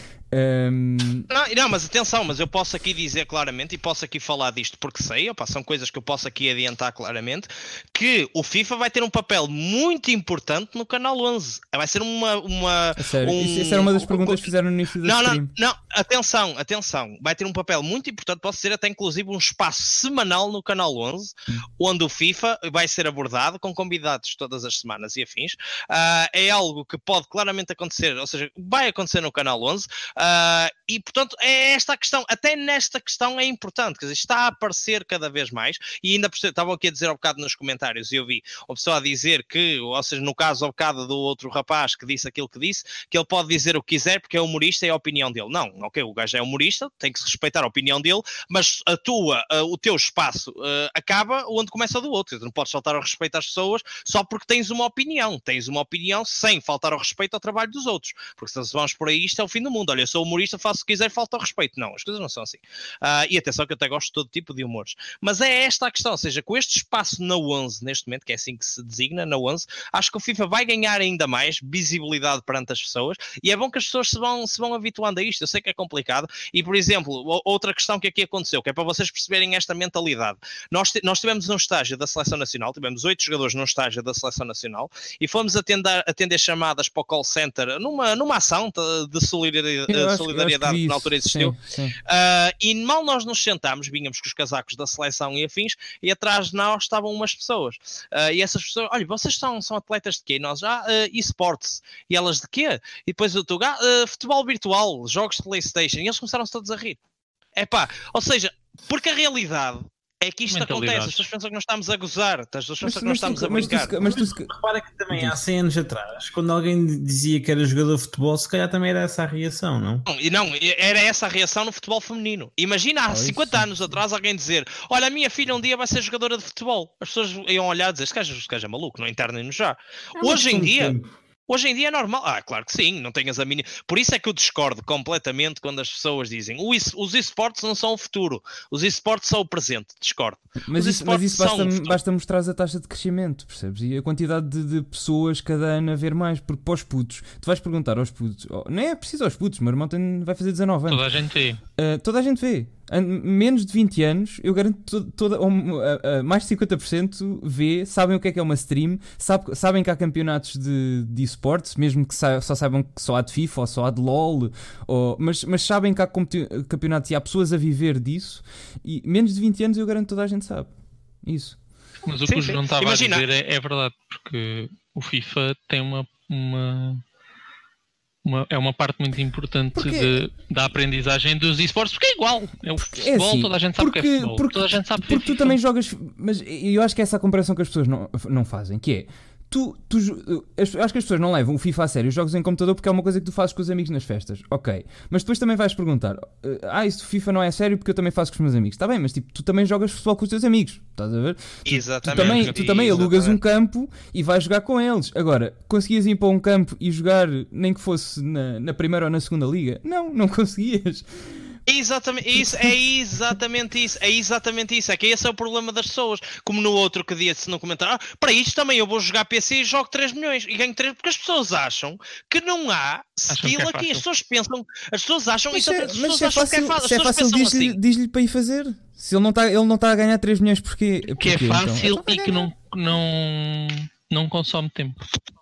Um... Não, não, mas atenção, mas eu posso aqui dizer claramente e posso aqui falar disto porque sei, opa, são coisas que eu posso aqui adiantar claramente, que o FIFA vai ter um papel muito importante no canal 11. Vai ser uma. uma sério? Um... Isso, isso, era uma das perguntas que fizeram no início da não, stream. Não, não, atenção, atenção. Vai ter um papel muito importante, posso dizer até inclusive um espaço semanal no canal 11, hum. onde o FIFA vai ser abordado com convidados todas as semanas e afins. Uh, é algo que pode claramente acontecer, ou seja, vai acontecer no canal 11. Uh, e portanto é esta a questão, até nesta questão é importante, quer dizer, está a aparecer cada vez mais, e ainda estavam aqui a dizer ao bocado nos comentários, e eu vi uma pessoa a dizer que, ou seja, no caso ao bocado do outro rapaz que disse aquilo que disse, que ele pode dizer o que quiser porque é humorista e é a opinião dele. Não, ok, o gajo é humorista, tem que se respeitar a opinião dele, mas a tua, uh, o teu espaço uh, acaba onde começa o do outro, não podes faltar ao respeito às pessoas só porque tens uma opinião, tens uma opinião sem faltar ao respeito ao trabalho dos outros, porque se vamos por aí isto é o fim do mundo, olha, sou humorista, faço o que quiser, falta respeito. Não, as coisas não são assim. Uh, e atenção que eu até gosto de todo tipo de humores. Mas é esta a questão, ou seja, com este espaço na 11, neste momento, que é assim que se designa, na 11, acho que o FIFA vai ganhar ainda mais visibilidade perante as pessoas e é bom que as pessoas se vão, se vão habituando a isto. Eu sei que é complicado. E, por exemplo, outra questão que aqui aconteceu, que é para vocês perceberem esta mentalidade. Nós, nós tivemos um estágio da Seleção Nacional, tivemos oito jogadores num estágio da Seleção Nacional e fomos atender, atender chamadas para o call center numa, numa ação de solidariedade, solidariedade solidariedade que na altura existiu. Sim, sim. Uh, e mal nós nos sentámos, vínhamos com os casacos da seleção e afins, e atrás de nós estavam umas pessoas. Uh, e essas pessoas, olha, vocês são, são atletas de quê? E nós, ah, uh, esportes. E elas de quê? E depois eu estou, ah, futebol virtual, jogos de Playstation. E eles começaram-se todos a rir. É pá, ou seja, porque a realidade é que isto acontece, as pessoas pensam que nós estamos a gozar, as pessoas pensam que nós estamos a brincar. Mas, tu, repara que também há 100 anos atrás, quando alguém dizia que era jogador de futebol, se calhar também era essa a reação, não? Não, não era essa a reação no futebol feminino. Imagina há 50 anos atrás alguém dizer: Olha, a minha filha um dia vai ser jogadora de futebol. As pessoas iam olhar e dizer: Este gajo, este gajo é maluco, não internem-nos já. É Hoje em dia. Tempo Hoje em dia é normal. Ah, claro que sim, não tenhas a mínima. Por isso é que eu discordo completamente quando as pessoas dizem os esportes não são o futuro, os esportes são o presente. Discordo. Mas isso, mas isso basta, basta, mostrar a taxa de crescimento, percebes? E a quantidade de, de, pessoas cada ano a ver mais. Porque para os putos, tu vais perguntar aos putos, oh, não é preciso aos putos, meu irmão tem, vai fazer 19 anos. Toda a gente vê. Uh, toda a gente vê menos de 20 anos, eu garanto toda, uh, uh, mais de 50% vê, sabem o que é que é uma stream, sabe, sabem que há campeonatos de, de esportes, mesmo que sa só saibam que só há de FIFA ou só há de LOL, ou, mas, mas sabem que há campeonatos e há pessoas a viver disso, e menos de 20 anos eu garanto toda a gente sabe. Isso. Mas o que o João estava a dizer é, é verdade, porque o FIFA tem uma, uma uma, é uma parte muito importante de, da aprendizagem dos esportes, porque é igual. É o é futebol, é assim, toda a gente sabe porque, que é futebol. Porque, toda a gente sabe porque tu também jogas. Mas eu acho que essa é a comparação que as pessoas não, não fazem, que é tu, tu acho que as pessoas não levam o FIFA a sério, os jogos em computador, porque é uma coisa que tu fazes com os amigos nas festas. Ok. Mas depois também vais perguntar: ah, isso FIFA não é sério porque eu também faço com os meus amigos. Está bem, mas tipo, tu também jogas futebol com os teus amigos. Estás a ver? Exatamente. Tu, tu também, tu também alugas um campo e vais jogar com eles. Agora, conseguias ir para um campo e jogar nem que fosse na, na primeira ou na segunda liga? Não, não conseguias. Exatamente isso, é exatamente isso, é exatamente isso. É que esse é o problema das pessoas. Como no outro que disse no comentário, ah, para isto também eu vou jogar PC e jogo 3 milhões e ganho 3, porque as pessoas acham que não há skill é aqui. As pessoas pensam, as pessoas acham mas é, mas se é fácil, que é fácil. Se é fácil diz-lhe assim. diz para ir fazer. Se ele não está ele não tá a ganhar 3 milhões porque. Que é fácil então? e que não, não, não consome tempo.